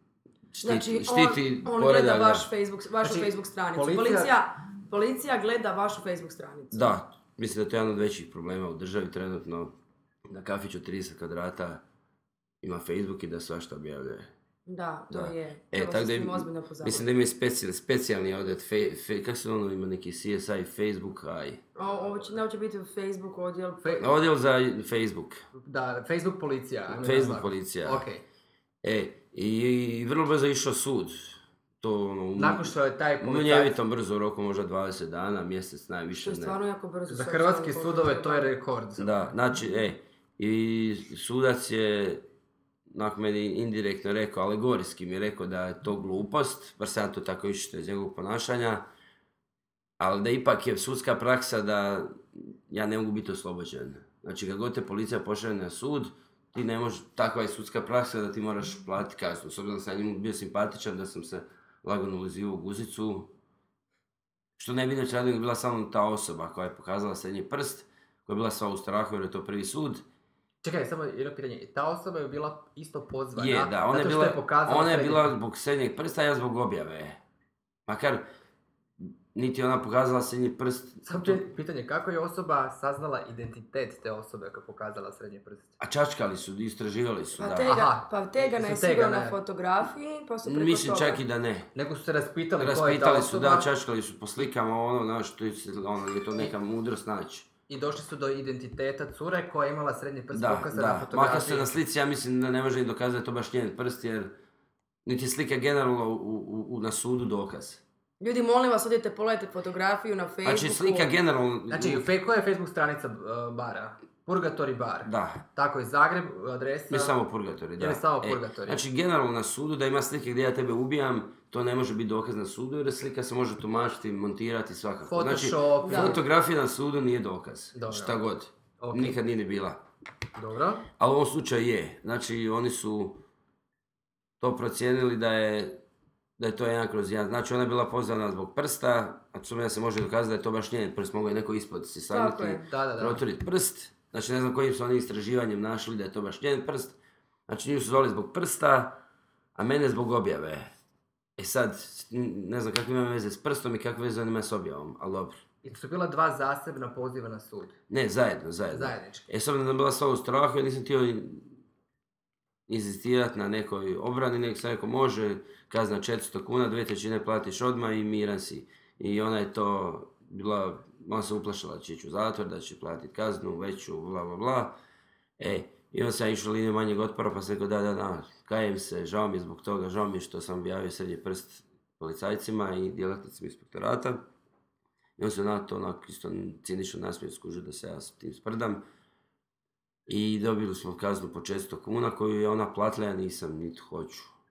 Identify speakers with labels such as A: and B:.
A: štiti,
B: Znači,
A: štiti
B: on, on
A: poredak,
B: gleda
A: da.
B: vaš Facebook, vašu
C: Znači,
B: Facebook stranicu.
C: policija-
B: Policija... policija gleda vašu Facebook stranicu.
A: Da, mislim da je to jedan od većih problema u državi trenutno. Na kafiću 30 kvadrata ima Facebook i da svašta objavljuje.
B: Da, to
A: Da.
B: je.
A: E,
B: Treba se
A: tako da
B: s
A: im-
B: tim ozbiljno pozabaviti.
A: Mislim da imaju specijalni, specijalni ovdje, fe, fe- kak se ono ima neki CSI, Facebook, aj.
B: O- Ovo će, da ovo će biti u Facebook odjel.
C: Fe-
A: Odjel za Facebook,
C: Da, Facebook policija. ajmo
A: Facebook
C: tako.
A: policija.
C: Ok.
A: E, i vrlo brzo je išao sud. To ono, u-
C: Nakon što je taj policajac...
A: munjevitom brzo u roku, možda 20 dana, mjesec najviše.
B: Što je
A: ne.
B: stvarno jako brzo.
C: Za
B: s obzirom
C: hrvatske
B: koliko
C: sudove to je
B: treba.
C: rekord.
A: Da, znači, e, i sudac je nakon meni indirektno rekao, alegorijski mi je rekao da je to glupost, pa sam ja to tako iščito iz njegovog ponašanja, ali da ipak je sudska praksa da ja ne mogu biti oslobođen. Znači, kad god te policija pošalje na sud, ti ne možeš, takva je sudska praksa da ti moraš platiti kaznu. S obzirom da sam ja njemu bio simpatičan, da sam se lagano ulizivao u guzicu, što ne bi inače radio, nego bila samo ta osoba koja je pokazala srednji prst, koja je bila sva u strahu jer je to prvi sud.
C: Čekaj, samo jedno pitanje. Ta osoba je bila isto pozvana.
A: Je, da, ona je
C: zato što
A: bila,
C: pokazala
A: ona je
C: srednji
A: bila zbog srednjeg prsta, a ja zbog objave. Makar niti je ona pokazala srednji prst.
C: Samo
A: to-
C: pit- pitanje, kako je osoba saznala identitet te osobe koja je pokazala srednji prst?
A: A čačkali su, istraživali su,
B: Pa
A: da.
C: Aha.
B: tega, pa tegana je
C: Mislim,
B: sigurno
C: tegana
B: na
C: je.
B: fotografiji, pa su preko
A: Mislim
B: toga.
A: čak i da ne.
C: Nego su se raspitali, ko je ta
A: Raspitali su,
C: osoba. E.
A: da, čačkali su po slikama, ono, znaš, to je, ono, je to neka mudrost naći.
C: I došli su do identiteta cure koja je imala srednji prst
A: Da,
C: pokazan Pa na
A: da. Makar se
C: fotografiji.
A: na slici, ja mislim da ne može ni dokazati da je to baš njen prst, jer niti je slika generalno u, u, u, na sudu dokaz.
B: Ljudi, molim vas, odete pogledajte fotografiju na Facebooku.
A: Znači, slika generalno...
C: Znači, fe- koja je Facebook stranica uh, bara? Purgatori bar.
A: Da,
C: Tako je, Zagreb, adresa...
A: ne samo purgatori, da.
C: Ili samo
A: E,
C: purgatori.
A: Znači, generalno na sudu, da ima slike gdje ja tebe ubijam, to ne može biti dokaz na sudu, jer slika se može tumačiti, montirati, svakako.
C: Photoshop,
A: znači,
C: da.
A: fotografija na sudu nije dokaz.
C: Dobro.
A: Šta god.
C: Ok.
A: Nikad nije ni bila.
C: Dobro.
A: Ali u ovom slučaju je. Znači, oni su to procijenili da je da je to jedan kroz jedan. Znači, ona je bila pozvana zbog prsta, a sumnja se može dokazati da je to baš njen prst, mogao je neko ispod si staviti,
B: Tako je.
C: Da, da, da.
A: proturit prst. Znači, ne znam kojim su oni istraživanjem našli da je to baš njen prst. Znači, nju su zvali zbog prsta, a mene zbog objave. E sad, n- ne znam kakve ima veze s prstom i kakve veze on ima s objavom, ali dobro.
C: I su bila dva zasebna poziva na sud.
A: Ne, zajedno, zajedno.
C: Zajednički.
A: E s obzirom da sam bila sva u strahu, ja nisam htio i- inzistirat na nekoj obrani, nego sam rekao može, kazna 400 kuna, dve trećine platiš odmah i miran si. I ona je to bila, ona se uplašila da će ići u zatvor, da će platiti kaznu, veću, bla bla bla. E, i onda sam ja išao liniju manjeg otpora pa sam rekao da, da, da, kajem se, žao mi je zbog toga, žao mi je što sam objavio srednji prst policajcima i djelatnicima inspektorata. I on se na to onako isto cinično nasmijeh skužio da se ja s tim sprdam. I dobili smo kaznu po 400 kuna koju je ona platila, ja nisam niti hoću.